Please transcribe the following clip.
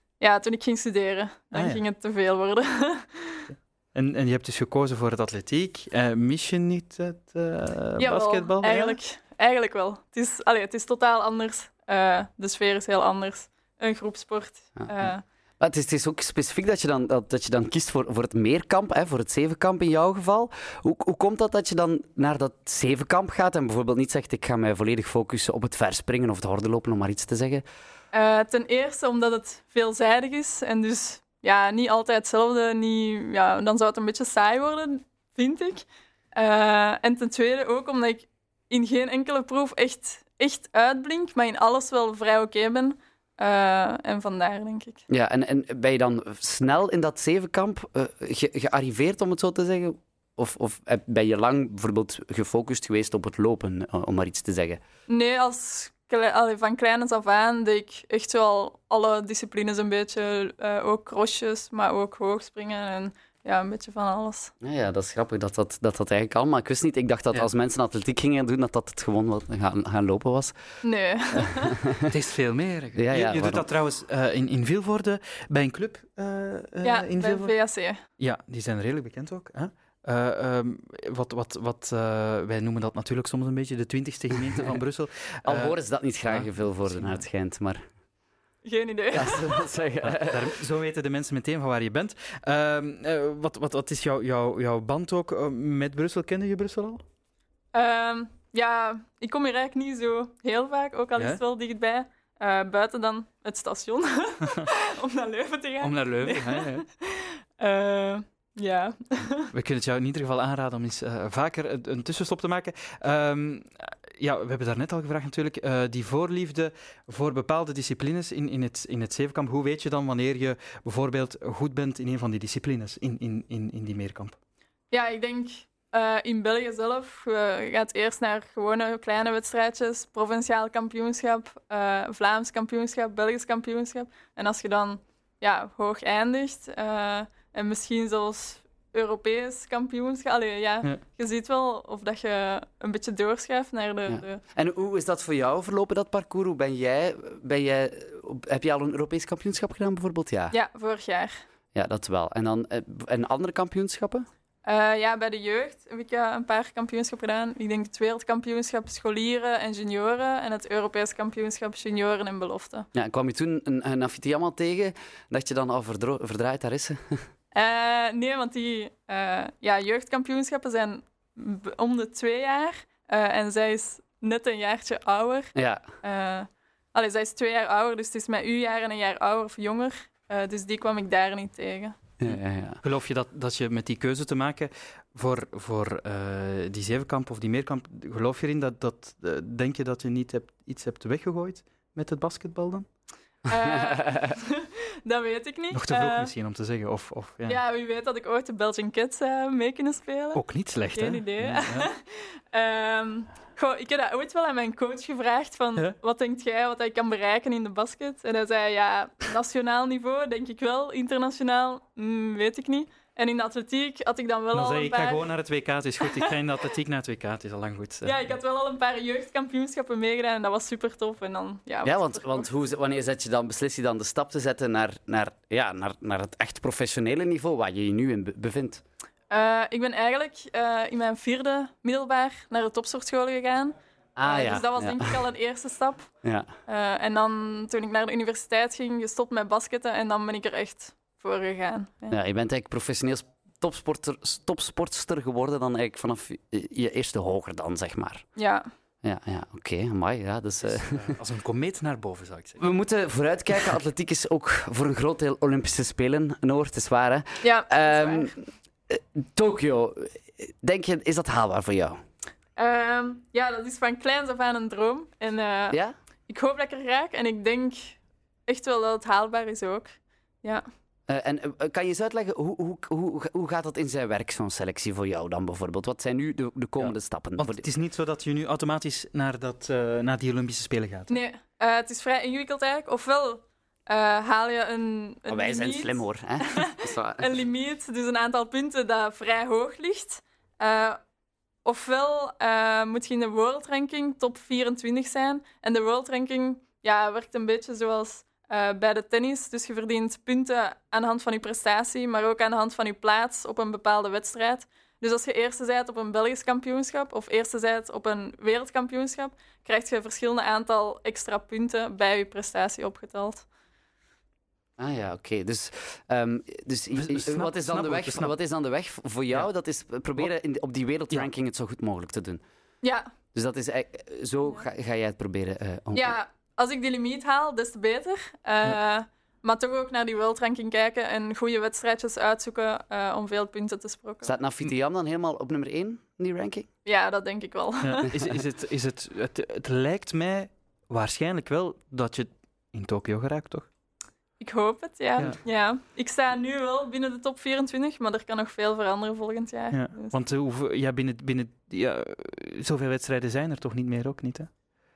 Ja, toen ik ging studeren. Dan Ah, ja. ging het te veel worden. En, en je hebt dus gekozen voor het atletiek. Eh mis je niet het eh, Jawel, basketbal? Eigenlijk, eigenlijk wel. Het is, allee, het is totaal anders. Eh, de sfeer is heel anders. Een groepsport. Ja, Eh, ja. Maar het, is, het is ook specifiek dat je dan, dat, dat je dan kiest voor, voor het meerkamp, hè, voor het zevenkamp in jouw geval. Hoe, hoe komt dat dat je dan naar dat zevenkamp gaat en bijvoorbeeld niet zegt ik ga mij volledig focussen op het verspringen of het hordenlopen, om maar iets te zeggen? eh, ten eerste omdat het veelzijdig is. En dus ja, niet altijd hetzelfde. Niet, ja, dan zou het een beetje saai worden, vind ik. Eh, en ten tweede ook omdat ik in geen enkele proef echt, echt uitblink, maar in alles wel vrij oké ben. Eh, en vandaar, denk ik. Ja, en, en ben je dan snel in dat zevenkamp eh, ge- gearriveerd, om het zo te zeggen? Of, of heb- ben je lang bijvoorbeeld gefocust geweest op het lopen, eh, om maar iets te zeggen? Nee, als kle- allee, van kleins af aan deed ik echt wel alle disciplines een beetje. eh, ook crossjes, maar ook hoogspringen en ja, een beetje van alles. Ja, ja, dat is grappig dat dat, dat dat eigenlijk allemaal... Ik wist niet, ik dacht dat Ja. als mensen atletiek gingen doen, dat dat het gewoon wat gaan, gaan lopen was. Nee. Het is veel meer. ja, je je doet waarom? dat trouwens eh, in, in Vilvoorde, bij een club eh, eh, ja, in bij Vilvoorde. VAC. Ja, die zijn redelijk bekend ook. Hè? Eh, ehm, wat wat, wat eh, wij noemen dat natuurlijk soms een beetje de twintigste gemeente van Brussel. Al Eh, horen ze dat niet graag ja, in veel voor misschien, naar het schijnt, maar... Geen idee. Ja, ze dat zeggen. daar- zo weten de mensen meteen van waar je bent. Ehm, eh, wat, wat, wat is jouw jouw jouw band ook eh, met Brussel? Kende je Brussel al? Ehm, ja, ik kom hier eigenlijk niet zo heel vaak, ook al Ja? is het wel dichtbij. Eh, buiten dan het station, om naar Leuven te gaan. naar Leuven. hè, Eh, ja. We kunnen het jou in ieder geval aanraden om eens eh, vaker een, een tussenstop te maken. Ehm, ja, we hebben daarnet al gevraagd natuurlijk, eh, die voorliefde voor bepaalde disciplines in, in, het, in het zevenkamp. Hoe weet je dan wanneer je bijvoorbeeld goed bent in een van die disciplines in, in, in, in die meerkamp? Ja, ik denk eh, in België zelf. eh, Je gaat eerst naar gewone kleine wedstrijdjes. Provinciaal kampioenschap, eh, Vlaams kampioenschap, Belgisch kampioenschap. En als je dan ja, hoog eindigt eh, en misschien zelfs Europees kampioenschap. Allee, ja, Ja. Je ziet wel of dat je een beetje doorschuift naar de... Ja. de- En hoe is dat voor jou verlopen, dat parcours? Hoe ben jij, ben jij, heb je al een Europees kampioenschap gedaan, bijvoorbeeld? Ja, ja vorig jaar. ja dat wel. En, dan, eh, en andere kampioenschappen? Eh, ja, bij de jeugd heb ik eh, een paar kampioenschappen gedaan. Ik denk het wereldkampioenschap scholieren en junioren en het Europees kampioenschap junioren en belofte. Ja, en kwam je toen een, een Afitiyama tegen, dat je dan al verdro- verdraaid daar is? ze? Eh, nee, want die eh, ja, jeugdkampioenschappen zijn b- om de twee jaar eh, en zij is net een jaartje ouder. Ja, Eh allee, zij is twee jaar ouder, dus het is met u jaar en een jaar ouder of jonger. Eh, dus die kwam ik daar niet tegen. ja, ja. ja. Geloof je dat, dat je met die keuze te maken voor, voor eh, die zevenkamp of die meerkamp, geloof je erin dat, dat eh, denk je dat je niet hebt, iets hebt weggegooid met het basketbal dan? Eh, dat weet ik niet. Nog te vroeg Eh, misschien om te zeggen. Of, of, ja. Ja, wie weet dat ik ooit de Belgian Kids eh, mee kunnen spelen. Ook niet slecht, Geen hè? idee. Ja, ja. Ehm, goh, ik heb dat ooit wel aan mijn coach gevraagd van Ja. wat denkt jij wat ik kan bereiken in de basket? En hij zei ja, nationaal niveau denk ik wel, internationaal mm, weet ik niet. En in de atletiek had ik dan wel Dan al zeg je, een ik ga paar... gewoon naar het WK, het is goed. Ik ga in de atletiek naar het WK, het is al lang goed. eh. Ja, ik had wel al een paar jeugdkampioenschappen meegedaan en dat was super tof. En dan, ja, Ja, was want, super want tof. hoe, ze- wanneer zet je dan, beslis je dan de stap te zetten naar, naar, ja, naar, naar het echt professionele niveau waar je je nu in be- bevindt? Eh, ik ben eigenlijk eh, in mijn vierde middelbaar naar de topsportschool gegaan. Ah, Eh, Dus dat was denk ik al een eerste stap. Ja. Eh, en dan toen ik naar de universiteit ging, gestopt met basketten en dan ben ik er echt voor gegaan. Ja. Ja, je bent eigenlijk professioneel s- topsporter, s- topsportster geworden dan eigenlijk vanaf je- je eerste hoger dan, zeg maar. Ja. Ja, ja oké, amai, ja, dus... eh, Als een komeet naar boven, zou ik zeggen. We moeten vooruitkijken. Atletiek is ook voor een groot deel Olympische Spelen, Noord, het is waar, hè? Ja, dat is Ehm, waar. eh, Tokio, denk je, is dat haalbaar voor jou? Ehm, ja, dat is van kleins af aan een droom. En eh, Ja? ik hoop dat ik er raak en ik denk echt wel dat het haalbaar is ook. Ja. Eh, en eh, kan je eens uitleggen, hoe, hoe, hoe, hoe gaat dat in zijn werk, zo'n selectie voor jou dan bijvoorbeeld? Wat zijn nu de, de komende stappen? Want voor het die- is niet zo dat je nu automatisch naar, dat, eh, naar die Olympische Spelen gaat. Nee, eh, het is vrij ingewikkeld eigenlijk. Ofwel eh, haal je een, een Maar Oh, wij zijn limiet- slim hoor. Hè? Dat is waar. een limiet, dus een aantal punten dat vrij hoog ligt. Eh, ofwel eh, moet je in de wereldranking top 24 zijn. En de wereldranking ja, werkt een beetje zoals eh, bij de tennis. Dus je verdient punten aan de hand van je prestatie, maar ook aan de hand van je plaats op een bepaalde wedstrijd. Dus als je eerste zijt op een Belgisch kampioenschap of eerste zijt op een wereldkampioenschap, krijg je een verschillende aantal extra punten bij je prestatie opgeteld. Ah ja, oké. Dus, ehm, dus we snappen- wat, is dan de snappen, we weg, snappen. wat is dan de weg voor jou? Ja. Dat is eh, proberen in, de- op die wereldranking het zo goed mogelijk te doen. Ja, Dus dat is, eigenlijk- zo ga, ga jij het proberen. eh, om- Ja, als ik die limiet haal, des te beter. Eh, Maar toch ook naar die wereldranking kijken en goede wedstrijdjes uitzoeken eh, om veel punten te sprokken. Staat Nafitiam dan helemaal op nummer 1 in die ranking? Ja, dat denk ik wel. Ja, Eh, Is, is het, is het, het, het lijkt mij waarschijnlijk wel dat je in Tokio geraakt, toch? Ik hoop het, ja. Ja. ja. Ik sta nu wel binnen de top 24, maar er kan nog veel veranderen volgend jaar. Ja, Dus, want eh, hoeveel- ja, binnen, binnen ja, eh, zoveel wedstrijden zijn er toch niet meer, ook niet, hè?